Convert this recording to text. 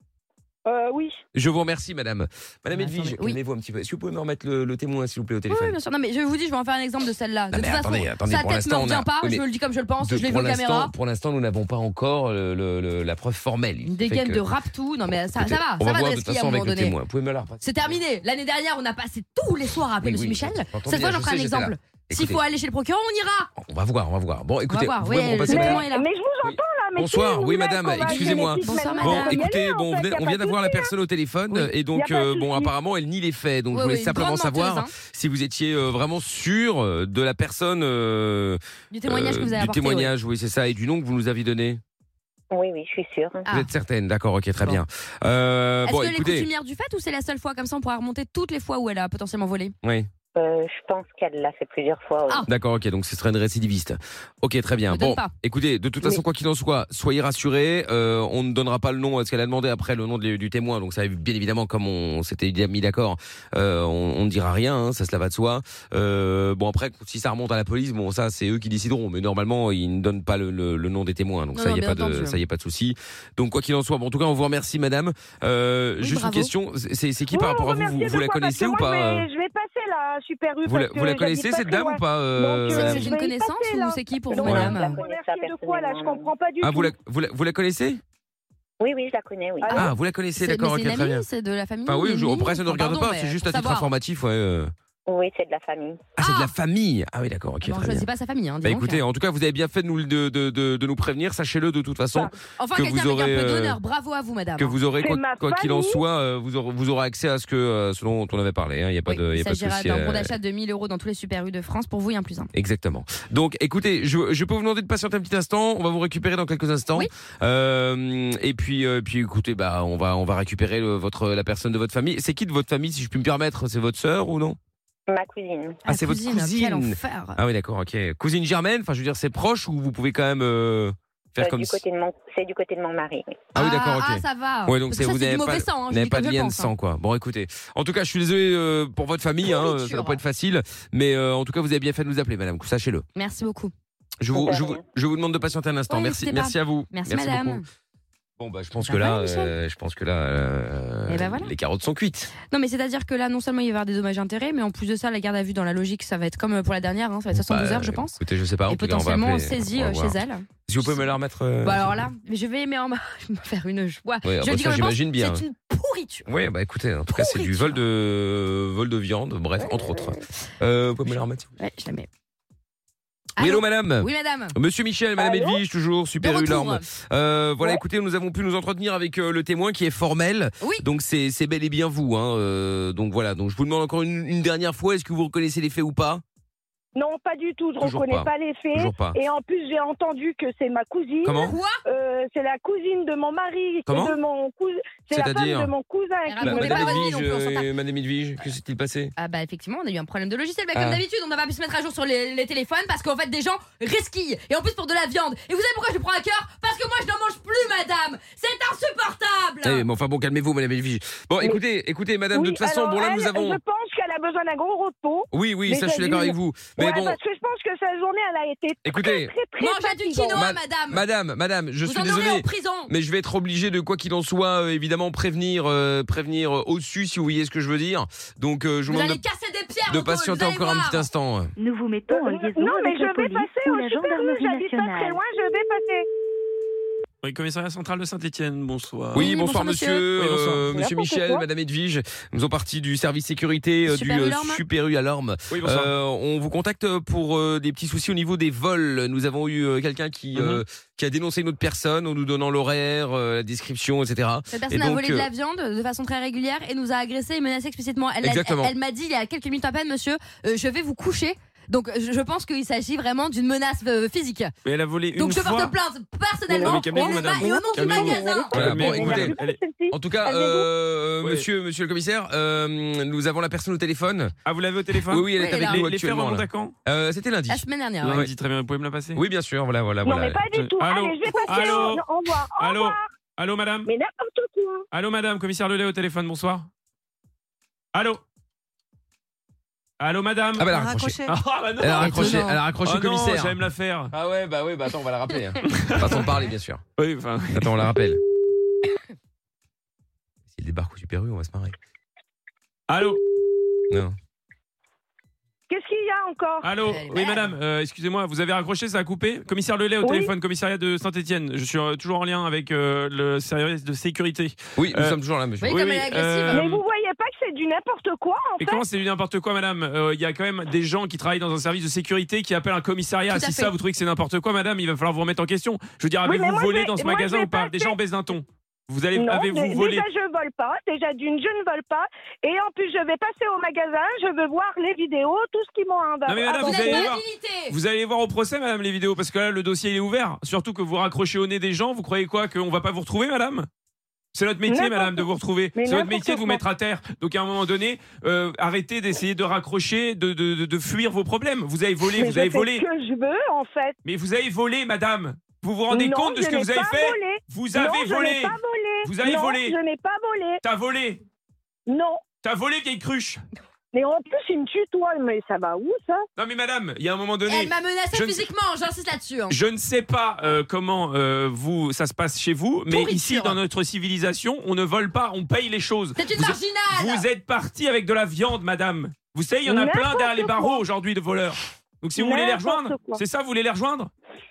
Euh, oui. Je vous remercie, madame. Madame Ah, Edwige, attendez, oui. calmez-vous un petit peu. Est-ce que vous pouvez me remettre le, le témoin, s'il vous plaît, au Oui, téléphone oui, bien sûr. Non, mais je vous dis, je vais en faire un exemple de celle-là. Non, De toute mais façon, attendez, attendez, sa pour tête l'instant, me on a- revient pas. oui, Je mais le dis comme je le pense. De- je l'ai vu pour en caméra. l'instant, pour l'instant, nous n'avons pas encore euh, le- le- la preuve formelle. Une Fait dégaine que- de rap tout. Non, mais ça, ça va. On Ça va va voir de de toute ski à façon un moment avec le donné. témoin. Vous pouvez me la repartir. C'est terminé. L'année dernière, on a passé tous les soirs à appeler Oui, Monsieur oui, Michel. j'ai entendu, Cette fois, je j'en ferai sais, un j'étais là. exemple. S'il Écoutez, faut aller chez le procureur, on ira. On va voir, on va voir. Bon, écoutez, voir, vous pouvez ouais, me repasser le le témoin témoin. est mais, là. mais je vous Oui. entends là. Mais Bonsoir, si, oui, vous voulez madame, qu'on va excusez-moi. appeler les Bonsoir, petites madame. Bon, maintenant, on va y écoutez, aller, en bon, on fait, venait- y a on pas vient de d'avoir la souci, hein. personne au téléphone Oui. et Y donc a pas de euh, bon, souci. apparemment, elle nie les faits. Donc, Oui, je voulais oui, une grande simplement savoir menteuse, hein. si vous étiez euh, vraiment sûr euh, de la personne euh, hein, Du témoignage euh, que vous avez du apporté. ouais. témoignage, oui, c'est ça, et du nom que vous nous aviez donné. Oui, oui, je suis sûre. Ah. Vous êtes certaine, d'accord, ok, très Bon. bien. Euh, Est-ce bon, que les écoutez, coutumières du fait ou c'est la seule fois comme ça on pourra remonter toutes les fois où elle a potentiellement volé oui, Euh, je pense qu'elle l'a fait plusieurs fois. oui. Ah. d'accord, ok, donc ce serait une récidiviste. Ok, très bien. Me donne Bon, pas. écoutez, de toute façon, quoi qu'il en soit, soyez rassurés, euh, on ne donnera pas le nom, parce qu'elle a demandé après le nom de- du témoin, donc ça, bien évidemment, comme on s'était mis d'accord, euh, on on ne dira rien, hein, ça cela va de soi. Euh, bon, après, si ça remonte à la police, bon, ça, c'est eux qui décideront, mais normalement, ils ne donnent pas le, le- le nom des témoins, donc Non, ça, non, il n'y a, bien pas de- entendu. ça, y a pas de souci. Donc, quoi qu'il en soit, bon, en tout cas, on vous remercie, madame. Euh, Oui, juste bravo. une question, c'est c'est qui Oui, par rapport à vous remerciez Vous, de vous la quoi, parce que connaissez ou moi, pas je euh vais- Je vais passer la super rue. vous la, parce que vous la j'habite connaissez pas cette très dame loin. ou pas euh, Donc, C'est euh, c'est je une vais y connaissance passer, ou là. c'est qui pour Non, vous, je Voilà. madame la connais pas Remercier de quoi là Je personnellement, comprends pas du Ah, tout. vous la, vous, la, vous la connaissez Oui, oui, je la connais, oui. Ah, Ah, vous la connaissez, C'est- mais d'accord, c'est ok, une très bien. amie, c'est de la famille. Enfin, oui, une je, amie après, ça ne Enfin, regarde pardon, pas, mais c'est juste faut à titre savoir. informatif, ouais. euh. Oui, c'est de la famille. Ah, c'est de Ah la famille Ah oui, d'accord, ok, Bon, très je bien. sais pas sa famille. Hein, dis Bah donc. écoutez, en tout cas, vous avez bien fait de nous, de, de, de, de nous prévenir, sachez-le de toute Bah, façon, enfin, que quelqu'un vous aurez, avec un peu euh, d'honneur. Bravo à vous, madame. que vous aurez, C'est quoi ma quoi qu'il en famille. soit, euh, vous, aurez, vous aurez accès à ce que, euh, ce dont on avait parlé, il n'y a pas Oui, de, y a il pas de s'agira souci. d'un euh, bon d'achat de 1000 euros dans tous les super rues de France pour vous et un plus un. Exactement. Donc, écoutez, je, je peux vous demander de patienter un petit instant. On va vous récupérer dans quelques instants. Oui. Euh, et puis, euh, puis, écoutez, bah, on va, on va récupérer le- votre, la personne de votre famille. C'est qui de votre famille, si je puis me permettre C'est votre sœur ou non Ma cousine. Ah, La c'est votre Quel cousine. enfer. Ah oui, d'accord, ok. Cousine Germaine. Enfin, je veux dire, c'est proche ou vous pouvez quand même euh, faire Euh, comme du si. côté de mon... C'est du côté de mon mari. oui. Ah oui, d'accord, ok. Ah, ça va. Ouais, donc c'est- Parce que ça, vous c'est n'avez du pas- mauvais sang. hein, Vous je n'avez dis pas comme de je lien de pense, hein. sang, quoi. Bon, écoutez. En tout cas, je suis désolé euh, pour votre famille. Hein, Pourriture. ça doit pas être facile. Mais euh, en tout cas, vous avez bien fait de nous appeler, madame. Sachez-le. Merci beaucoup. Je vous, De je, vous, rien. je vous demande de patienter un instant. Ouais, merci, n'hésitez pas. merci à vous. Merci, madame. beaucoup. Bon bah je pense Ça que va, là, Michel euh, je pense que là, euh, Eh ben voilà. les carottes sont cuites. Non, mais c'est-à-dire que là, non seulement il va y avoir des dommages intérêts, mais en plus de ça, la garde à vue dans la logique, ça va être comme pour la dernière, hein, ça va être 72 Bah, heures, je pense. Écoutez, je sais pas. en Et tout cas, on va potentiellement appeler, saisie on va euh, voir. chez elle. Si vous pouvez me la remettre. euh, Bon, alors là, je vais mais en... je vais me faire une joie. Ouais, ah je bah le dis ça, comme je pense, j'imagine bien. C'est une pourriture. Ouais, bah écoutez, en tout cas, c'est du vol de vol de viande, bref, entre autres. Euh, vous pouvez me la remettre. s'il vous plaît Ouais, je la mets. Oui, hello, Allô madame. Oui, madame. Monsieur Michel, Madame Allô Edwige, toujours De super retour. Ularme. Euh, voilà, Ouais. écoutez, nous avons pu nous entretenir avec euh, le témoin qui est formel. Oui. Donc c'est c'est bel et bien vous. Hein. euh, donc voilà. Donc je vous demande encore une, une dernière fois, est-ce que vous reconnaissez les faits ou pas Non, pas du tout. Je Toujours reconnais pas. pas, les faits. Toujours pas. Et en plus, j'ai entendu que c'est ma cousine. Comment Quoi Euh, c'est la cousine de mon mari. c'est Comment de mon cous- C'est la femme C'est-à-dire de mon cousin. Elle qui raconte me des parle. pas bonnes nuits non Bah, Edwige, plus, on s'entend. euh, Madame Edwige, que s'est-il passé Ah bah effectivement, on a eu un problème de logiciel, mais Ah. comme d'habitude, on n'a pas pu se mettre à jour sur les, les téléphones parce qu'en fait des gens resquillent et en plus pour de la viande. Et vous savez pourquoi je le prends à cœur Parce que moi je n'en mange plus, madame. C'est insupportable. Eh, mais enfin bon, calmez-vous, Madame Edwige. Bon, Oui. écoutez, écoutez, Madame, de Oui, toute façon, alors bon là, elle, nous avons. Je pense qu'elle a besoin d'un gros repos. Oui, oui, Mais ça, je suis j'ai d'accord vu- avec vous. Mais Ouais, bah, bon, Parce que je pense que sa journée, elle a été écoutez, très, très, très Mangez du fatigant. Ma- quinoa, madame. Madame, madame, je Vous suis en aurez en désolé. prison. Mais je vais être obligé de quoi qu'il en soit, euh, évidemment prévenir, euh, prévenir euh, au-dessus si vous voyez ce que je veux dire. Donc euh, je vous Vous demande allez casser des pierres. de, de Antoine, vous patienter allez encore un voir. petit instant. euh. Nous vous mettons en liaison non, mais avec je la vais police passer ou au la Super U, gendarmerie j'habite pas très nationale. loin, je vais passer. Oui, commissariat central de Saint-Etienne, bonsoir. Oui, bonsoir, monsieur, Oui, bonsoir. euh, monsieur N'importe Michel, quoi. madame Edwige. Nous faisons partie du service sécurité euh, du Super U euh, Lorme. Super U Alarme. Oui, bonsoir. Euh, on vous contacte pour euh, des petits soucis au niveau des vols. Nous avons eu euh, quelqu'un qui, euh, qui a dénoncé une autre personne en nous donnant l'horaire, euh, la description, etc. Cette personne Et a donc, volé de euh, la viande de façon très régulière et nous a agressé et menacé explicitement. Elle, l'a- Exactement. elle, elle m'a dit il y a quelques minutes à peine, monsieur, euh, je vais vous coucher. Donc je je pense qu'il s'agit vraiment d'une menace euh, physique. Mais elle a volé une Donc je fois. porte plainte Non, personnellement mais calmez-vous, au nom- madame. et au nom du Calmez-vous. magasin. Voilà, bon, Mais- écoutez. Elle est- En tout cas, Calmez-vous. euh, Oui. monsieur, monsieur le commissaire, euh, nous avons la personne au téléphone. Ah, vous l'avez au téléphone Oui, oui, elle Oui, est elle est avec nous là. Les, les faits actuellement. remontent là. à quand Euh, C'était lundi. La semaine dernière. Vous ouais. m'avez Ah, dit très bien, vous pouvez me la passer Oui, bien sûr, voilà, voilà, Non, voilà. mais pas du tout. Allô Allez, je vais passer. Allô Non, Au revoir. Au Allô revoir. Allô, madame Mais n'importe quoi. Allô, madame, commissaire Lelay au téléphone, bonsoir. Allô Allô, madame Ah bah, elle a raccroché. Ah, bah non Elle a raccroché, Étonnant. elle a raccroché Oh non, commissaire. j'aime la faire. Ah ouais, bah oui, bah attends, on va la rappeler. hein. Pas sans parler, bien sûr. Oui, enfin... Attends, on la rappelle. S'il débarque au Super U, on va se marrer. Allô Non. Qu'est-ce qu'il y a encore Allô Elle est Oui, malade. madame, euh, excusez-moi, vous avez raccroché, ça a coupé Commissaire Lelay au Eh ben. Oui. téléphone, commissariat de Saint-Etienne. Je suis euh, toujours en lien avec euh, le service de sécurité. Oui, nous Euh, sommes toujours là, monsieur. Oui, comme elle est agressive. hein. Mais vous voyez pas que c'est du n'importe quoi, en Et fait comment c'est du n'importe quoi, madame Euh, Il y a quand même des gens qui travaillent dans un service de sécurité qui appellent un commissariat. Tout à Si fait. ça, vous trouvez que c'est n'importe quoi, madame, il va falloir vous remettre en question. Je veux dire, Oui, avez-vous mais moi, volé j'ai- dans ce moi, magasin j'ai ou pas pas Déjà, on baisse d'un ton. Vous avez, Non, avez-vous dé- volé déjà je vole pas, déjà d'une je ne vole pas, et en plus je vais passer au magasin, je veux voir les vidéos, tout ce qu'ils m'ont inventé. Non, mais madame, Vous vous n'êtes allez pas voir. habilité. Vous allez voir au procès, madame, les vidéos, parce que là, le dossier il est ouvert. Surtout que vous raccrochez au nez des gens, vous croyez quoi Qu'on va pas vous retrouver, madame c'est notre métier, N'importe madame, de vous retrouver. Mais C'est notre n'importe métier de vous quoi. mettre à terre. Donc, à un moment donné, euh, arrêtez d'essayer de raccrocher, de, de- de- de fuir vos problèmes. Vous avez volé, Mais vous je avez fais volé. ce que je veux, en fait. Mais vous avez volé, madame. Vous vous rendez Non, compte de je ce que n'ai vous avez pas fait volé. Vous Non, avez je n'ai volé. pas volé. Vous avez Non, volé. Je n'ai pas volé. T'as volé. Non. T'as volé, vieille cruche. Mais en plus, il me tutoie. Mais ça va où, ça Non, mais madame, il y a un moment Elle donné. m'a menacé je ne- physiquement, j'insiste là-dessus. hein. Je ne sais pas euh, comment euh, vous ça se passe chez vous, mais Pourriture. ici dans notre civilisation, on ne vole pas, on paye les choses. C'est une Vous- marginale. Vous êtes parti avec de la viande, madame. Vous savez, il y en a N'importe plein derrière les quoi. barreaux aujourd'hui de voleurs. Donc si vous voulez les N'importe rejoindre, quoi. c'est ça, vous voulez les rejoindre